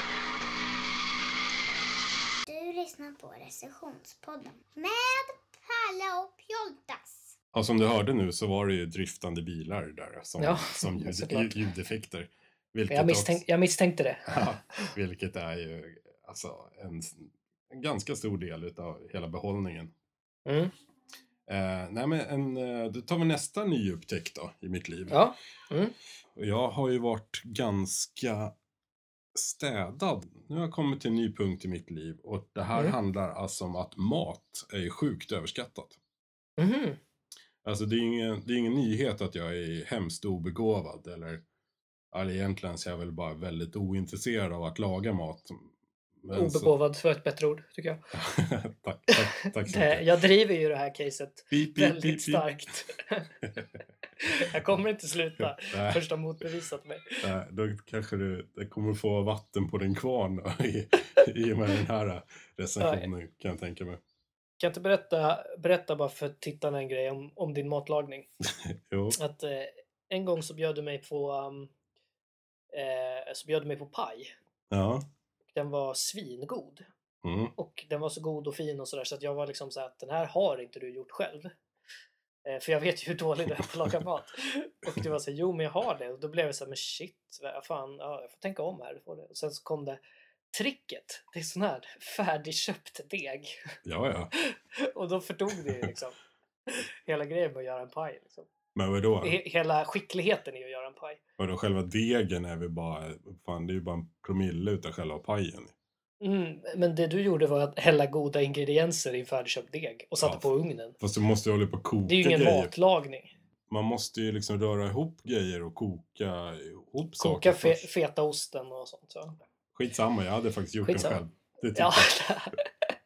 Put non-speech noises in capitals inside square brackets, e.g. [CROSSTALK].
Du lyssnar på recensionspodden med Palle och Pjoltas. Ja, som du hörde nu så var det ju driftande bilar där som, Ja, som [LAUGHS] ljud, såklart. ljudeffekter. Vilket, Jag, misstänk, också, jag misstänkte det. [LAUGHS] ja, vilket är ju alltså, en, en ganska stor del av hela behållningen. Mm. Eh, nej, men en, eh, då tar vi nästa nyupptäckt då i mitt liv. Ja. Och jag har ju varit ganska städad. Nu har jag kommit till en ny punkt i mitt liv och det här Mm. handlar alltså om att mat är ju sjukt överskattat. Mhm. Alltså det är ingen, det är ingen nyhet att jag är hemskt obegåvad eller, eller egentligen så är jag väl bara väldigt ointresserad av att laga mat. Men så- Obegåvad var ett bättre ord tycker jag. [LAUGHS] tack, tack, tack [LAUGHS] så Det, mycket. jag driver ju det här caset Pip, pip, väldigt pip, pip. starkt. [LAUGHS] jag kommer inte sluta Nej, först de motbevisat mig. nej, då kanske du det kommer få vatten på din kvarn i, i och med den här recensionen kan jag tänka mig. Kan jag inte berätta, berätta bara för tittarna en grej om, om din matlagning? Jo. Att eh, en gång så bjöd du mig på um, eh, så bjöd du mig på paj. Ja. Den var svingod. Mm. Och den var så god och fin och sådär så att jag var liksom så här att den här har inte du gjort själv. Eh, För jag vet ju hur dålig du är på att laga mat. Och du var så här, jo men jag har det. Och då blev jag så här, men shit, vad fan, ja, jag får tänka om här. Får det. Och sen så kom det tricket. Det är sån här färdigköpt deg. Ja, ja. Och då förtog det ju liksom hela grejen med att göra en paj. Liksom. Men vadå? He- Hela skickligheten i att göra en paj. Vadå, själva degen är väl bara... Fan, det är ju bara en promille utav själva pajen. Mm, men det du gjorde var att hälla goda ingredienser i en färdigköpt deg och satte Ja. på ugnen. Fast du måste ju hålla på och koka Det är ju ingen grejer. matlagning. Man måste ju liksom röra ihop grejer och koka ihop Koka saker fe- först. Typ. fetaosten och sånt. Så. Skitsamma, jag hade faktiskt gjort Skitsamma. den själv. Det tycker Ja,